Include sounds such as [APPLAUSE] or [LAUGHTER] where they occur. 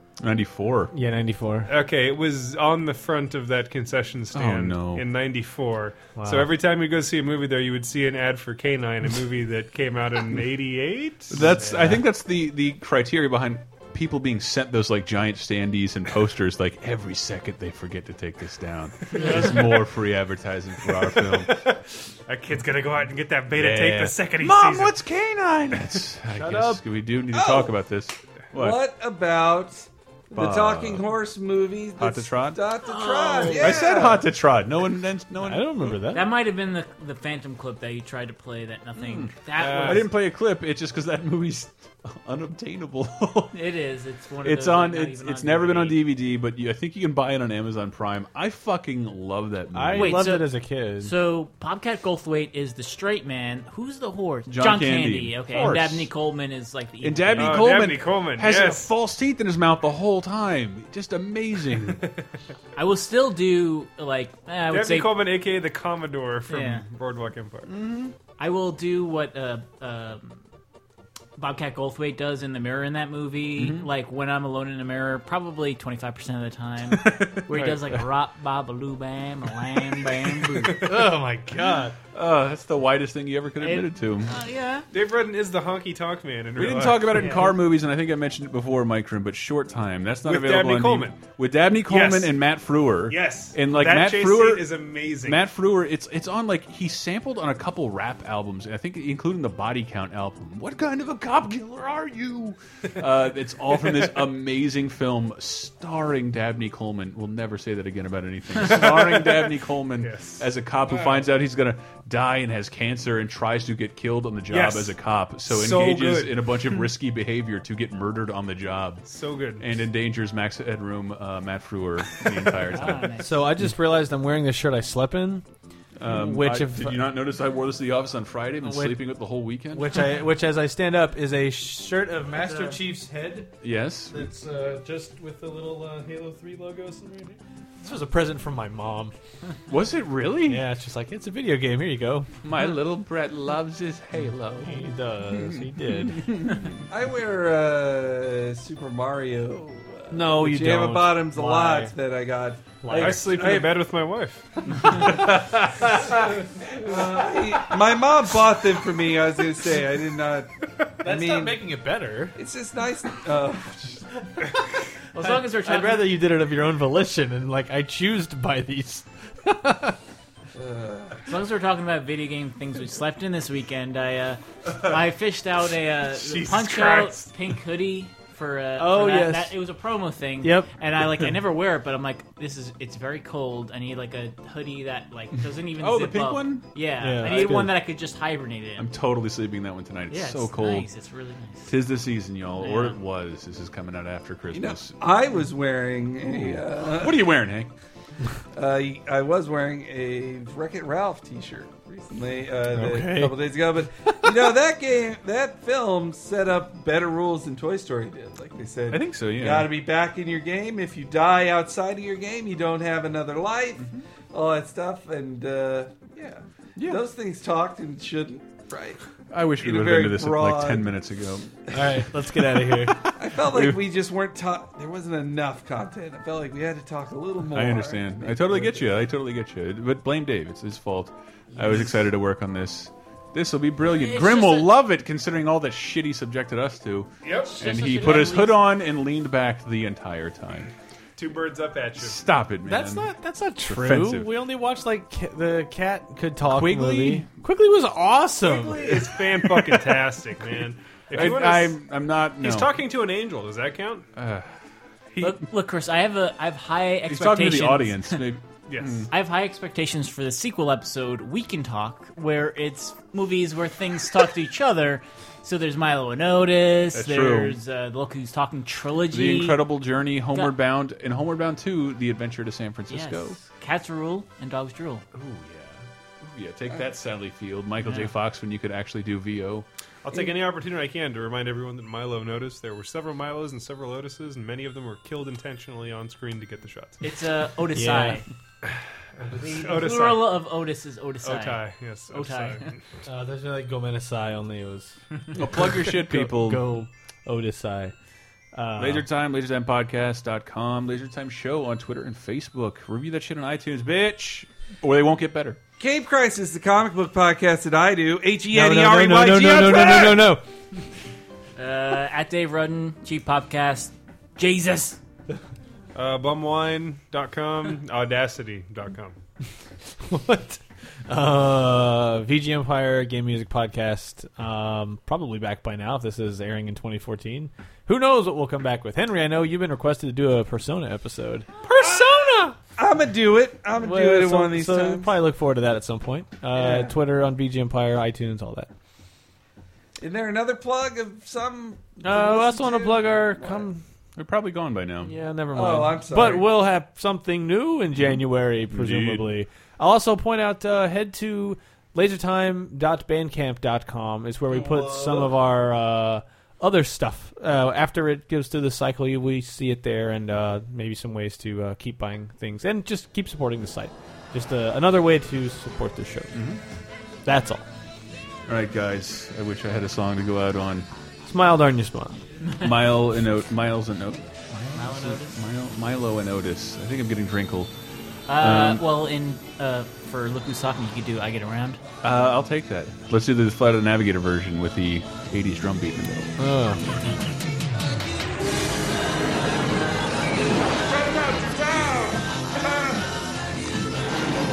Ninety-four. Yeah, ninety four. Okay, it was on the front of that concession stand Oh, no. in '94. Wow. So every time you go see a movie there, you would see an ad for Canine, a movie that came out [LAUGHS] in '88. That's I think that's the the criteria behind people being sent those like giant standees and posters like every second they forget to take this down. There's more free advertising for our film. a kid's gonna go out and get that beta Yeah. tape the second he Mom, sees what's canine? That's, I Shut guess up. we do need to Oh. talk about this. What, about Bob. the talking horse movie? Hot to Trot? Hot to Trot. Yeah. I said hot to trot. No one no one I don't remember That might have been the the Phantom clip that you tried to play. That nothing. That Hmm. Uh, I was, didn't play a clip. It's just because that movie's [LAUGHS] unobtainable. It is. It's one. Of it's those, on. not It's, even it's on never been on DVD, but you, I think you can buy it on Amazon Prime. I fucking love that movie. Wait, so- So Bobcat Goldthwait is the straight man. Who's the horse? John Candy. Okay. Horse. And Dabney Coleman is like the. evil And Dabney Oh, guy. Coleman, has uh, false teeth in his mouth the whole time. Just [LAUGHS] amazing. I will still do like eh, I would Dabney say Coleman, aka the Commodore from Yeah. Boardwalk Empire. I will do what uh, um Bobcat Goldthwait does in the mirror in that movie. Mm-hmm. Mhm. Like when I'm alone in the mirror, probably 25 percent of the [LAUGHS] time, where he Right. does like rock, babaloo, bam, a lam, [LAUGHS] bam, boo. Uh, that's the widest thing you ever could have admitted to. yeah. Dave Rudden is the honky tonk man. In we didn't talk about it in car movies, and I think I mentioned it before, Mike Room, but Short Time. That's not With available Dabney on Coleman. DVD. with Dabney Coleman Yes. and Matt Frewer. Yes. and like That Matt chase Frewer scene is amazing. Matt Frewer, it's it's on like he sampled on a couple rap albums, I think including the Body Count album. What kind of a cop killer are [LAUGHS] you? uh, it's all from this amazing film starring Dabney Coleman. We'll never say that again about anything. [LAUGHS] Starring Dabney Coleman as a cop who Wow. finds out he's going to die and has cancer and tries to get killed on the job Yes. as a cop. So So engages good. in a bunch [LAUGHS] of risky behavior to get murdered on the job. So good. And endangers Max Headroom, uh, Matt Frewer the [LAUGHS] entire time. So I just realized I'm wearing the shirt I slept in, Um, which I- if did you not notice I wore this to the office on Friday and been Which- sleeping with the whole weekend? which I which as I stand up is a shirt of Master Chief's head. Yes. That's uh, just with the little uh, Halo Three logo. Somewhere here. This was a a present from my mom. Was it really? Yeah, it's just like it's a video game. Here you go. My little Brett loves his Halo. He does. He did. [LAUGHS] I wear uh, Super Mario. uh, No, Oh, you pajama don't. bottoms a Why? lot that I got. I, sleep in a bed with my wife. My mom bought them for me. I was gonna say I did not. I That's mean, not making it better. It's just nice. Uh, Well, as long as they're I'd talking, rather you did it of your own volition and like I choose to buy these. as long as we're talking about video game things we slept in this weekend, I uh, I fished out [LAUGHS] a uh, Jesus punch Christ. out pink hoodie for. Uh, Oh, for that, yes. that- it was a promo thing. Yep. And I like I [LAUGHS] never wear it, but I'm like this is it's very cold. I need like a hoodie that like doesn't even. Oh, the zip pink up. one? Yeah. Yeah, I that's need one good. that I could just hibernate in. I'm totally sleeping that one tonight. It's Yeah, so it's cold. nice. It's really nice. Tis the season, y'all, or Yeah. it was. This is coming out after Christmas. I was wearing a. Uh, What are you wearing, Hank? Uh, I was wearing a Wreck It Ralph T-shirt recently, uh, that- Okay. a couple days ago. But you know that game, that film set up better rules than Toy Story did. Like they said, I think so, yeah. you got to be back in your game. If you die outside of your game, you don't have another Mm-hmm. life. All that stuff, and uh, yeah. yeah, those things talked and shouldn't. Right. I wish we In a would have very into this broad- like ten minutes ago. All right, let's get outta here. I felt like We've- we just weren't taught. There wasn't enough content. I felt like we had to talk a little more. I understand. I totally get you. I totally get you. But blame Dave. It's his fault. I was excited to work on this. This will be brilliant. It's Grim just will a- love it, considering all that shit he subjected us to. Yep. It's And just he a put his shitty hood on and leaned back the entire time. Two birds up at you. Stop it, [LAUGHS] man. That's not that's not It's true. offensive. We only watched like ca- the cat could talk Quigley? movie. Quigley was awesome. It's fan fucking tastic, man. I- wanna- I'm- I'm not- He's no. talking to an angel. Does that count? Uh, look, look, Chris, I have a I have high He's expectations. talking to the audience. Maybe- hmm. yes. I have high expectations for the sequel episode, We Can Talk, where it's movies where things talk to each other. So there's Milo and Otis. That's true. there's uh, the Look Who's Talking trilogy. The Incredible Journey, Homeward Got- Bound, and Homeward Bound 2, The Adventure to San Francisco. Yes. Cats rule and dogs drool. Ooh yeah. Ooh, yeah, take that, Sally Field. Michael J. Yeah. Fox, when you could actually do VO. I'll take any opportunity I can to remind everyone that Milo noticed there were several Milos and several Otises, and many of them were killed intentionally on screen to get the shots. [LAUGHS] It's uh, Otisai. The Otis. plural of Otis uh, is Otisai. Otai, yes, Otai. Uh, there's no like Gomenisai only. It was. Well, plug your shit, Go- people. Go, Otisai. Uh, LaserTime, LaserTimePodcast.com, LaserTime Show on Twitter and Facebook. Review that shit on iTunes, bitch, or they won't get better. Cape Crisis, the comic book podcast that I do. H e No, n no, e no, r e no, y no, g no, no, no, no, no. Uh, at Dave Rudden, Cheap Popcast, Jesus. Uh, bumwine.com, audacity.com. what? Uh, VG Empire Game Music Podcast. Um, probably back by now if this is airing in 2014. Who knows what we'll come back with? Henry, I know you've been requested to do a Persona episode. Persona. I'ma do it. I'ma Well, do it at so- one of these so times. Probably look forward to that at some point. Uh, Yeah. Twitter on VG Empire, iTunes, all that. Is there another plug of some? Uh, we also want to plug our come. They're probably gone by now. Yeah, never mind. Oh, I'm sorry. Mm-hmm. But we'll have something new in January, presumably. I'll also point out uh, head to lasertime.bandcamp.com is where we put some of our uh, other stuff. Uh, after it goes through the cycle, you- we see it there and uh, maybe some ways to uh, keep buying things and just keep supporting the site. Just uh, another way to support the show. Mm-hmm. That's all. All right, guys, I wish I had a song to go out on. Smile, darn you, smile. Mile and Ot- Miles and Otis. Milo and Otis. Milo, Milo and Otis. I think I'm getting Drinkle. Uh, Um, well, in uh, for Look Who's Talking, you could do I Get Around. uh, I'll take that. Let's do the Flight of the Navigator version with the 80s drum beat in the middle. Oh.